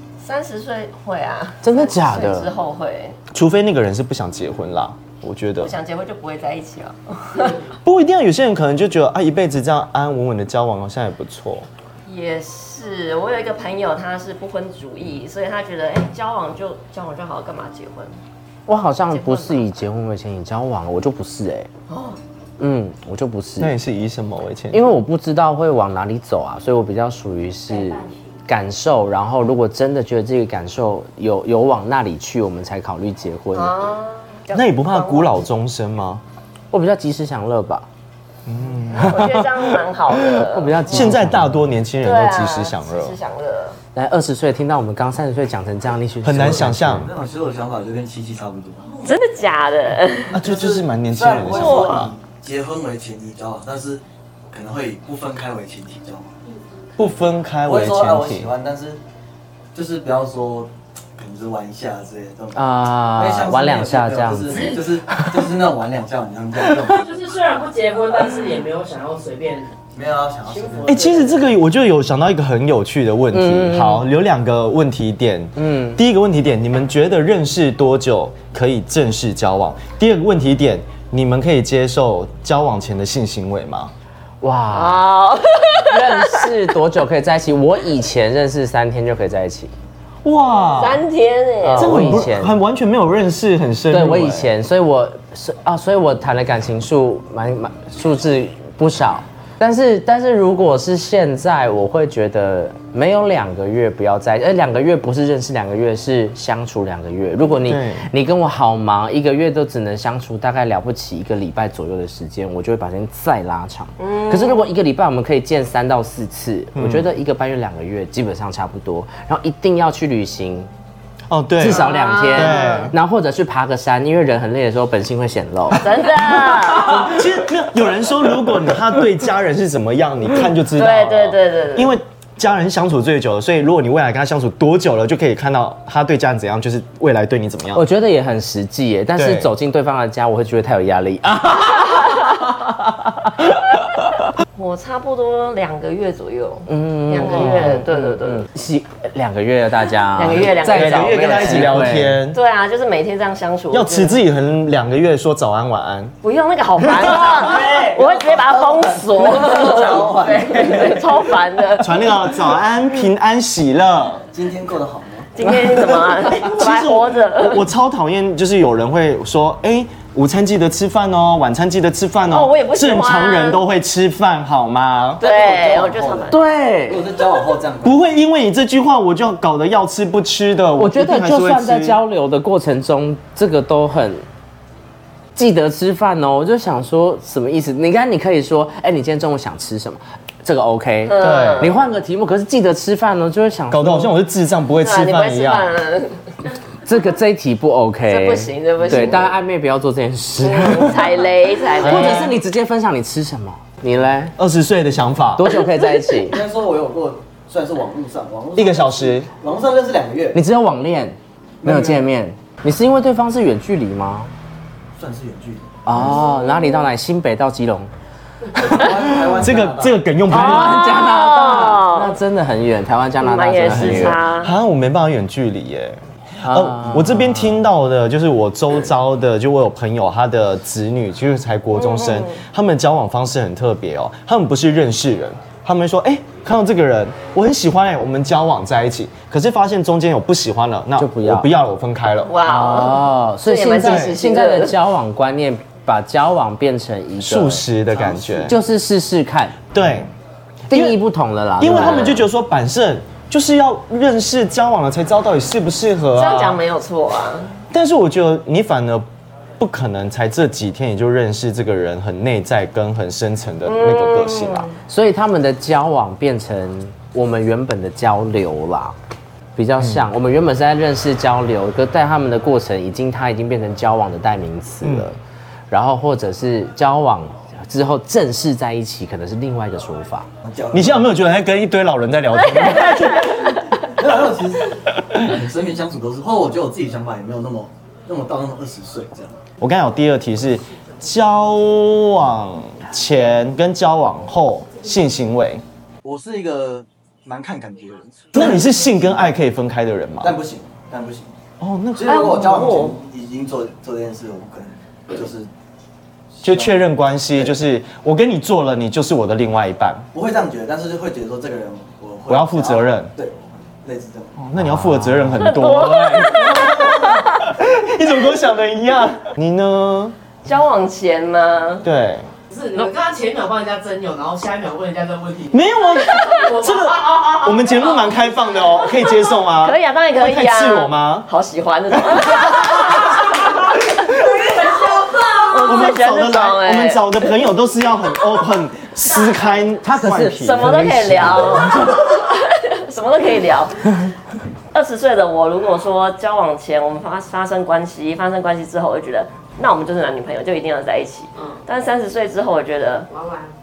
三十岁会啊，真的假的30岁之后会，除非那个人是不想结婚啦，我觉得不想结婚就不会在一起了。不一定啊。有些人可能就觉得啊，一辈子这样安安稳稳的交往好像也不错。也是，我有一个朋友，他是不婚主义，所以他觉得，哎、交往就交往就好，干嘛结婚？我好像不是以结婚为前提交往，我就不是哎、哦，嗯，我就不是，那你是以什么为前提？因为我不知道会往哪里走啊，所以我比较属于是感受，然后如果真的觉得这个感受有有往那里去，我们才考虑结婚。啊，那你不怕孤老终生吗？我比较及时享乐吧，我觉得这样蛮好我 的。比较及时现在大多年轻人对都啊及时享乐及时，享乐，来二十岁听到我们刚三十岁讲成这样，你许很难想象那种其实我想法就跟七七差不多，真的假的？啊，这就是蛮年轻人的想虽然不会法说啦。以嗯结婚为前提交往，但是可能会以不分开为前提交往。不分开我会为说啊，我前喜提，欢，但是就是不要说，可能是玩一下之类的这种。因啊为像，是玩两下这样就子。是就是就是那种玩两下，你像这样这种，就是虽然不结婚，但是也没有想要随便。没有啊要想要随便幸福哎、其实这个我就有想到一个很有趣的问题。嗯好，有两个问题点。嗯，第一个问题点，你们觉得认识多久可以正式交往？第二个问题点，你们可以接受交往前的性行为吗？哇，哦，认识多久可以在一起？我以前认识三天就可以在一起，哇，三天哎、这这我很以不前很完全没有认识，很深入、对我以哎，前，所以我是啊，所以我谈的感情数蛮蛮数字不少。但是但是如果是现在，我会觉得没有两个月不要在，呃，两个月不是认识两个月，是相处两个月。如果你对你跟我好忙，一个月都只能相处大概了不起一个礼拜左右的时间，我就会把时间再拉长。嗯可是如果一个礼拜我们可以见三到四次，我觉得一个半月两个月基本上差不多。然后一定要去旅行，哦，对，至少两天对，然后或者去爬个山，因为人很累的时候本性会显 露。真的，其实没有有人说，如果你他对家人是怎么样，你看就知道了。对对对对对，因为家人相处最久了，所以如果你未来跟他相处多久了，就可以看到他对家人怎样，就是未来对你怎么样我。觉得也很实际耶，但是对走进对方的家，我会觉得太有压力啊。我差不多两个月左右，嗯，两个月，对对对嗯对。是两个月，大家两个月两个再月早每个月跟他一起聊天，对啊，就是每天这样相处，要我觉持得之以恒两个月说早安晚安，不用那个好烦啊！ 我会直接把它封 锁，对，超烦的。传那个早安平安喜乐。今天过得好吗？今天怎么啊？我还活我着？我超讨厌，就是有人会说，哎、午餐记得吃饭哦，晚餐记得吃饭哦。哦我也不喜欢正常人都会吃饭好吗？对，我就常常对如，果是交往后这样子，？不会因为你这句话我就搞得要吃不吃的。我觉一得定还是就会算在吃交流的过程中，这个都很记得吃饭哦。我就想说什么意思？你看，你可以说，哎，你今天中午想吃什么？这个 OK。呃对你换个题目，可是记得吃饭哦，就会想搞得好像我是智障不会吃对啊你不会饭一吃样。饭啊？这个这一题不 OK，这不行这不行对，大家暧昧不要做这件事，嗯踩雷踩雷， 或者是哎你直接分享你吃什么，你嘞二十岁的想法，多久可以在一起 先说我有过，虽然是网络上，网络一个小，时。网络上认识两个月，你只有网恋，没有见嗯面，你是因为对方是远距离吗？算是远距离。哦，哪里到哪里？新北到基隆，台湾台湾这个这个，个梗用不台哦完。湾加拿大，那真的很远，台湾加拿大蛮真也的很时远。啊差。啊，我没办法远距离耶。呃，我这边听到的就是我周遭的，就我有朋友他的子女就是才国中生，他们交往方式很特别哦，他们不是认识人。他们说：“哎、看到这个人，我很喜欢哎、我们交往在一起。可是发现中间有不喜欢了，那就不要我不要了，我分开了。哇啊哦，哦，所以这也现蛮在现实现性在的的交往观念，把交往变成一个素，食的感觉，就是试试看，对，定义不同了啦。因为对他们就觉得说板胜就是要认识交往了才知道到底适不适合、这啊。样讲没有错啊。但是我觉得你反而不可能才这几天你就认识这个人很内在跟很深层的那个个性啊啦。所以他们的交往变成我们原本的交流啦，比较像、我们原本是在认识交流，可在他们的过程已经他已经变成交往的代名词了，然后或者是交往之后正式在一起，可能是另外一个说法。你现在有没有觉得在跟一堆老人在聊天？ 没有，没有，其实身边相处都是，或者我觉得我自己想法也没有那么那么到那么二十岁这样。我刚才有第二题是交往前跟交往后性行为，我是一个蛮看感觉的人，那你是性跟爱可以分开的人吗？但不行，但不行。哦，那其实如果我交往前已经做做这件事，我可能就是就确认关系，就是我跟你做了，你就是我的另外一半。不会这样觉得，但是就会觉得说这个人我会我要负责任对，类似这种。哦那你要负的责任很多、 欸。你怎么跟我想的一样？你呢？交往前吗？对，不是你们刚刚前一秒帮人家征友，然后下一秒问人家这个问题，没有啊，我这个 我们节目蛮开放的哦，可以接受吗？可以啊，当然可会以啊。太赤裸吗？好喜欢那种。我我最们喜欢找这的种来，我哎们，找的朋友都是要很 open，撕开他可是什么都可以聊， 什么都可以聊。二十岁的我，如果说交往前我们发发生关系，发生关系之后，我就觉得那我们就是男女朋友，就一定要在一起。嗯但三十岁之后，我觉得玩完